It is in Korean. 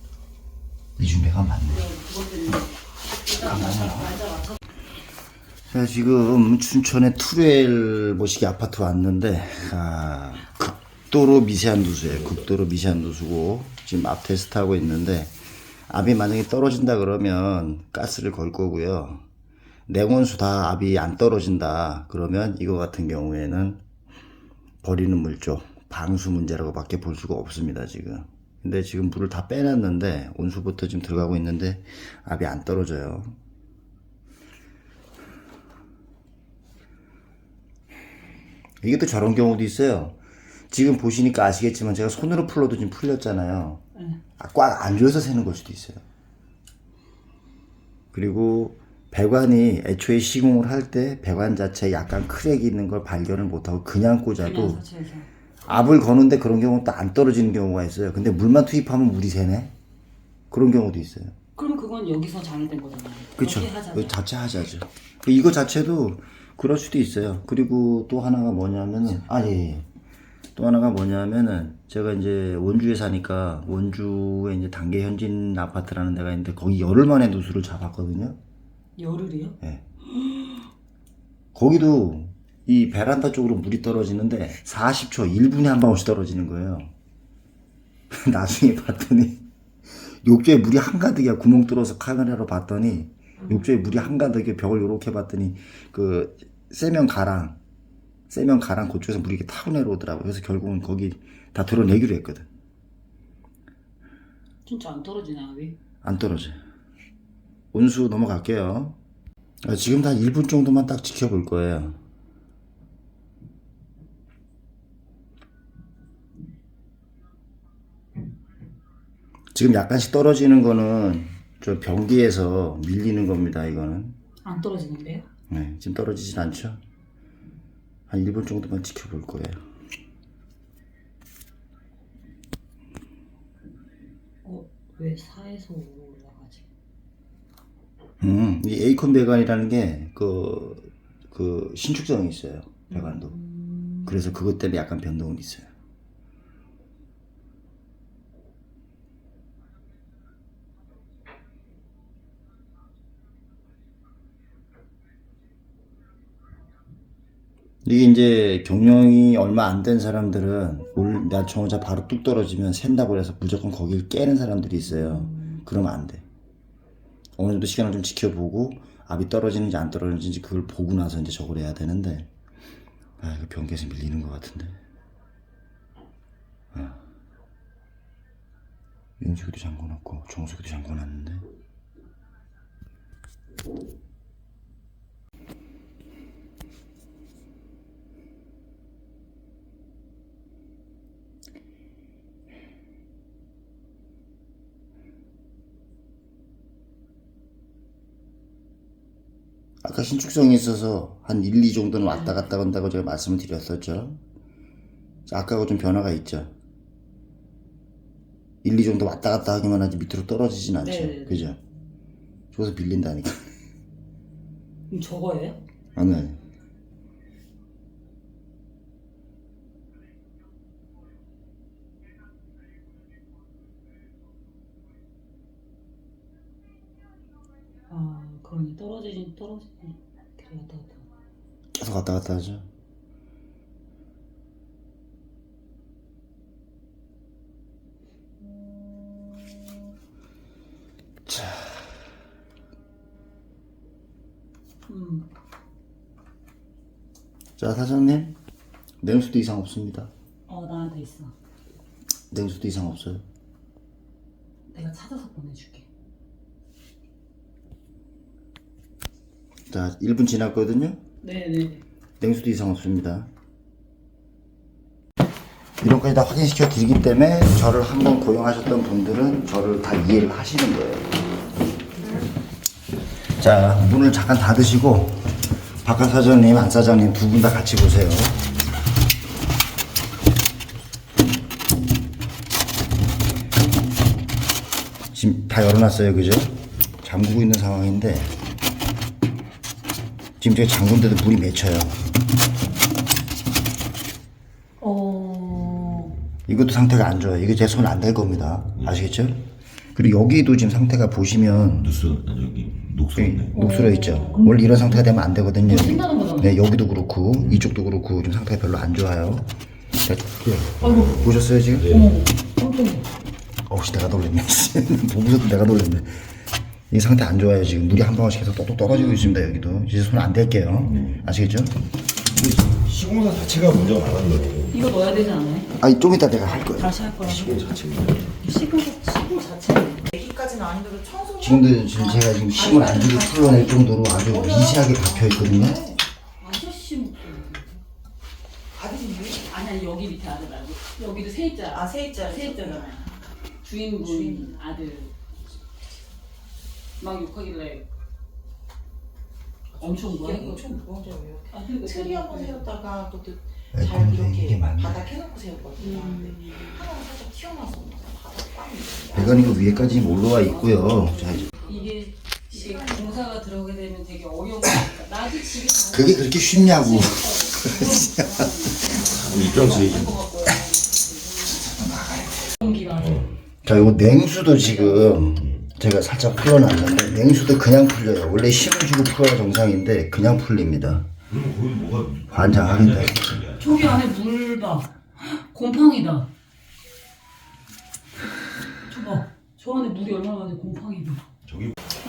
이준배가 맞네. 그것 때문에 제가 지금 춘천의 투레일 모시기 아파트 왔는데 아, 극도로 미세한 누수예요. 극도로 미세한 누수고 지금 앞 테스트 하고 있는데 압이 만약에 떨어진다 그러면 가스를 걸 거고요. 냉온수 다 압이 안 떨어진다 그러면 이거 같은 경우에는 버리는 물조 방수 문제라고밖에 볼 수가 없습니다 지금. 근데 지금 물을 다 빼놨는데 온수부터 지금 들어가고 있는데 압이 안 떨어져요. 이게 또 저런 경우도 있어요. 지금 보시니까 아시겠지만 제가 손으로 풀러도 지금 풀렸잖아요. 아, 꽉안 조여서 새는 걸 수도 있어요. 그리고 배관이 애초에 시공을 할 때 배관 자체에 약간 크랙이 있는 걸 발견을 못하고 그냥 꽂아도 압을 거는데 그런 경우는 또 안 떨어지는 경우가 있어요. 근데 물만 투입하면 물이 새네? 그런 경우도 있어요. 그럼 그건 여기서 잘못된 거잖아요. 그쵸. 여기 하자. 그 자체 하자죠. 그 이거 자체도 그럴 수도 있어요. 그리고 또 하나가 뭐냐면은, 아, 예, 예. 또 하나가 뭐냐면은, 제가 이제 원주에 사니까, 원주에 이제 단계 현진 아파트라는 데가 있는데, 거기 열흘 만에 누수를 잡았거든요. 열흘이요? 예. 거기도 이 베란다 쪽으로 물이 떨어지는데, 40초, 1분에 한 방울씩 떨어지는 거예요. 나중에 봤더니, 욕조에 물이 한가득이야. 구멍 뚫어서 카메라로 봤더니 욕조에 물이 한가득에 벽을 요렇게 봤더니 그 세면 가랑 세면 가랑 그쪽에서 물이 이렇게 타고 내려오더라고요. 그래서 결국은 거기 다 드러내기로 했거든. 진짜 안 떨어지네 압이. 안 떨어져요. 온수 넘어갈게요. 아, 지금 다 1분 정도만 딱 지켜볼 거예요. 지금 약간씩 떨어지는 거는 저 변기에서 밀리는 겁니다. 이거는. 안 떨어지는데요? 네, 지금 떨어지진 않죠? 한 1분 정도만 지켜볼 거예요. 어, 왜 4에서 5로 올라가지? 음, 이 에이콘 배관이라는 게, 그, 그, 신축성이 있어요. 배관도. 그래서 그것 때문에 약간 변동은 있어요. 이게 이제 경력이 얼마 안 된 사람들은 올 낮청호자 바로 뚝 떨어지면 샌다고 해서 무조건 거길 깨는 사람들이 있어요. 그러면 안 돼. 어느 정도 시간을 좀 지켜보고 압이 떨어지는지 안 떨어지는지 그걸 보고 나서 이제 저걸 해야 되는데 아 이거 변기에서 밀리는 것 같은데 아. 윤수기도 잠궈놓고 정수기도 잠궈놨는데 아까 신축성이 있어서 한 1, 2 정도는 왔다 갔다 한다고 제가 말씀을 드렸었죠. 자, 아까하고 좀 변화가 있죠. 1, 2 정도 왔다 갔다 하기만 하지 밑으로 떨어지진 않죠. 네네네. 그죠? 저기서 빌린다니까. 그럼 저거예요? 아니, 아니. 아, 그러네. 떨어지긴 떨어지긴 계속 왔다 갔다. 계속 왔다 갔다 하죠. 자, 음. 자 사장님 냉수도 이상 없습니다. 어, 나한테 있어. 냉수도 이상 없어요. 내가 찾아서 보내줄게. 자 1분 지났거든요. 네네. 냉수도 이상 없습니다. 이런 까지 다 확인시켜 드리기 때문에 저를 한번 고용하셨던 분들은 저를 다 이해를 하시는 거예요. 자, 문을 잠깐 닫으시고 박한 사장님, 안 사장님 두 분 다 같이 보세요. 지금 다 열어놨어요, 그죠? 잠그고 있는 상황인데 지금 제가 잠근데도 물이 맺혀요. 어. 이것도 상태가 안 좋아요. 이거 제손 안 될 겁니다. 아시겠죠? 그리고 여기도 지금 상태가 보시면 아니 여기 녹수 여기 없네. 녹슬어 있죠. 원래 이런 상태가 되면 안 되거든요. 어, 거잖아. 네, 여기도 그렇고 이쪽도 그렇고 지금 상태가 별로 안 좋아요. 자, 예. 아이고. 보셨어요 지금? 어머. 깜짝이야. 어우 씨 내가 놀랬네. 보고서도 내가 놀랬네. 이 상태 안 좋아요 지금 물이 한 방울씩 계속 똑똑 떨어지고 있습니다 여기도. 이제 손 안 댈게요. 아시겠죠? 시공사 자체가 문제가 많은 거예요. 이거 넣어야 되지 않아요? 아니 좀 이따 내가 할 거예요. 다시 할 거라고. 시공 자체가. 시공 시공 자체는 애기까지는 아니더라도 청소. 지금도 지금 제가 지금 힘을 안 주고 풀어낼 정도로 아주 미세하게 박혀 있거든요. 아저씨 목소리. 아들인데? 아니 아니 여기 밑에 아들 말고 여기도 세입자. 아 세입자. 세입자잖아요. 주인분 주인. 아들. 막 욕하길래 엄청 뭐야? 이거 좀 무거워져 왜? 아, 트리 한번 세웠다가 또 네, 잘 근데 이게 이렇게 맞네. 바닥 해놓고 세웠거든요. 근데 음. 하나가 살짝 튀어나와서 바닥 꽝. 배관이 그 위에까지 올라와 있고요. 자, 이제 이게 이게 공사가 들어오게 되면 되게 어려운 거니까 나도 가서 그게 그렇게 쉽냐고. 입장 수익. 공기가 자, 냉수도 지금 제가 살짝 풀어놨는데 냉수도 그냥 풀려요. 원래 힘을 주고 풀어야 정상인데 그냥 풀립니다. 그럼 거기 뭐가 환장하겠다. 저기 안에 물 봐. 곰팡이다. 저봐. 저 안에 물이 얼마나 많은지 곰팡이 봐. 저기